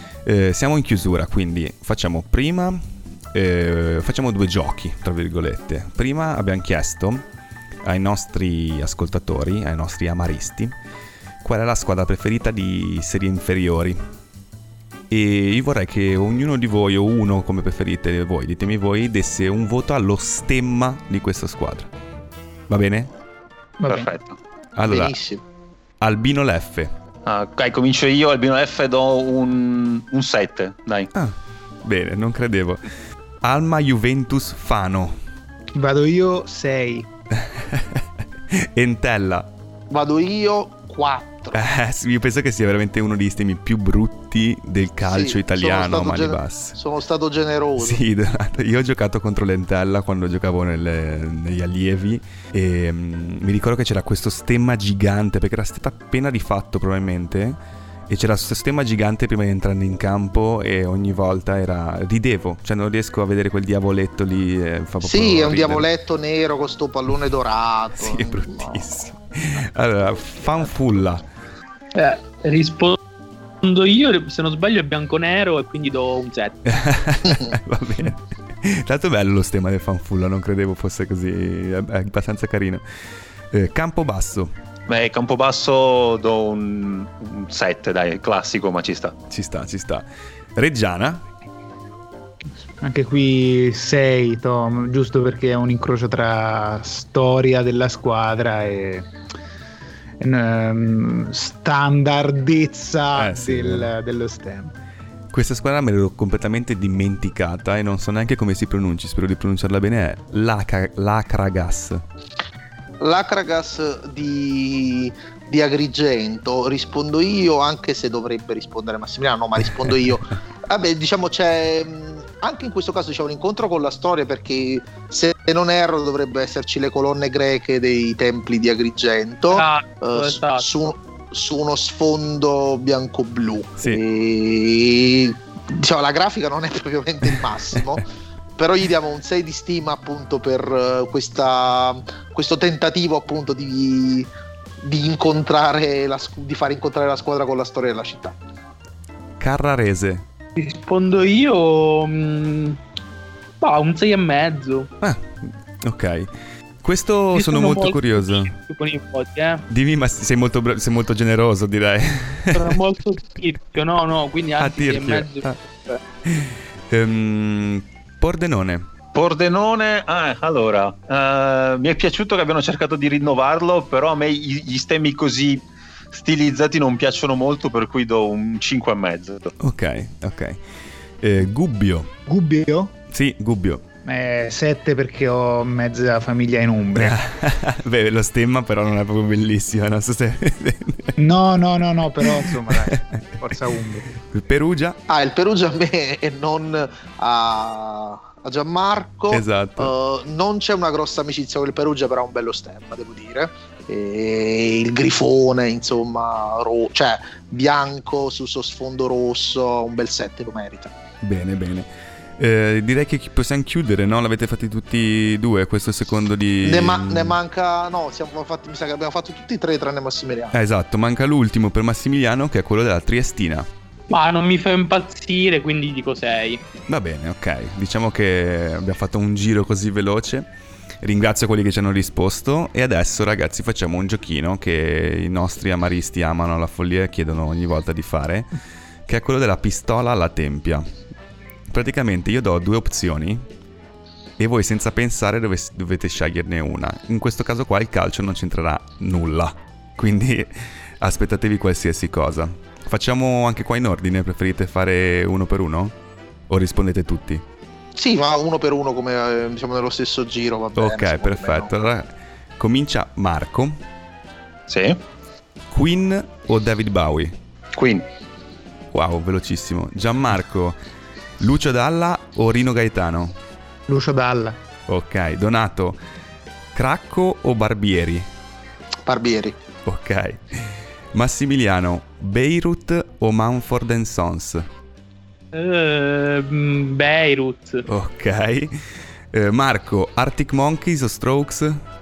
Eh, siamo in chiusura, quindi facciamo prima... Eh, facciamo due giochi, tra virgolette. Prima abbiamo chiesto ai nostri ascoltatori, ai nostri amaristi, qual è la squadra preferita di serie inferiori. E io vorrei che ognuno di voi, o uno come preferite voi, ditemi voi, desse un voto allo stemma di questa squadra. Va bene? Va Perfetto. Allora, Benissimo. Albino Leffe. Ah, ok, comincio io. Albino Leffe do un, un 7, dai. Ah, bene, non credevo. Alma Juventus Fano. Vado io 6. Entella. Vado io 4. Eh, io penso che sia veramente uno dei sistemi più brutti del calcio sì, italiano a mani gen- basse. Sono stato generoso. Sì, io ho giocato contro l'Entella quando giocavo nelle, negli allievi e um, mi ricordo che c'era questo stemma gigante perché era stato appena rifatto probabilmente e c'era questo stemma gigante prima di entrare in campo e ogni volta era ridevo, cioè non riesco a vedere quel diavoletto lì. Eh, fa sì, è un diavoletto nero con sto pallone dorato. sì, è bruttissimo. No. Allora, fanfulla. Eh, rispondo io, se non sbaglio è bianco-nero e quindi do un 7. Va bene. Tanto bello lo stemma del fanfulla, non credevo fosse così, è abbastanza carino. Eh, campo basso. Beh, Campobasso do un, 7, dai, classico, ma ci sta. Ci sta, ci sta. Reggiana? Anche qui 6, Tom, giusto perché è un incrocio tra storia della squadra e um, standardezza eh, sì, del, dello stem. Questa squadra me l'ero completamente dimenticata e non so neanche come si pronunci, spero di pronunciarla bene, è Lacragas l'Acragas di, di Agrigento rispondo io anche se dovrebbe rispondere Massimiliano no ma rispondo io vabbè diciamo c'è anche in questo caso c'è un incontro con la storia perché se non erro dovrebbe esserci le colonne greche dei templi di Agrigento esatto, uh, esatto. Su, su, uno sfondo bianco-blu sì. e, diciamo la grafica non è propriamente il massimo però gli diamo un 6 di stima appunto per uh, questa, questo tentativo appunto di, di, incontrare la, di fare incontrare la squadra con la storia della città. Carrarese. Rispondo io... Mh, mm, bah, un 6 e mezzo. Ah, ok. Questo sono, sono, molto, molto curioso. Nipoti, eh? Dimmi, ma sei molto, bra- sei molto generoso, direi. Sono molto tirchio, no, no, quindi ah, anche ah, e mezzo. Ah. Um, Pordenone. Pordenone, ah, allora, uh, mi è piaciuto che abbiano cercato di rinnovarlo, però a me gli stemmi così stilizzati non piacciono molto, per cui do un 5,5. Ok, ok. Eh, Gubbio. Gubbio? Sì, Gubbio. Eh, 7 perché ho mezza famiglia in Umbria. Beh, lo stemma però non è proprio bellissimo, non so se... no, no, no, no, però insomma, dai, forza Umbria. Il Perugia? Ah, il Perugia a me e non a, a Gianmarco. Esatto. Uh, non c'è una grossa amicizia con il Perugia, però ha un bello stemma, devo dire. E il grifone, insomma, ro- cioè bianco su sfondo rosso, un bel 7 lo merita. Bene, bene. Eh, direi che possiamo chiudere, no? L'avete fatti tutti e due, questo secondo di... Ne, ma- ne manca... No, fatti, mi sa che abbiamo fatto tutti e tre tranne Massimiliano. Eh, esatto, manca l'ultimo per Massimiliano che è quello della Triestina. Ma non mi fa impazzire, quindi dico 6. Va bene, ok. Diciamo che abbiamo fatto un giro così veloce. Ringrazio quelli che ci hanno risposto e adesso ragazzi facciamo un giochino che i nostri amaristi amano alla follia e chiedono ogni volta di fare, che è quello della pistola alla tempia. Praticamente io do due opzioni e voi senza pensare dov- dovete sceglierne una. In questo caso qua il calcio non c'entrerà nulla, quindi aspettatevi qualsiasi cosa. Facciamo anche qua in ordine, preferite fare uno per uno? O rispondete tutti? Sì, ma uno per uno come diciamo nello stesso giro, va bene. Ok, perfetto. Allora comincia Marco. Sì. Queen o David Bowie? Queen. Wow, velocissimo. Gianmarco, Lucio Dalla o Rino Gaetano? Lucio Dalla. Ok, Donato, Cracco o Barbieri? Barbieri. Ok. Massimiliano, Beirut o Manford Sons? Uh, Beirut. Ok. Uh, Marco, Arctic Monkeys o Strokes?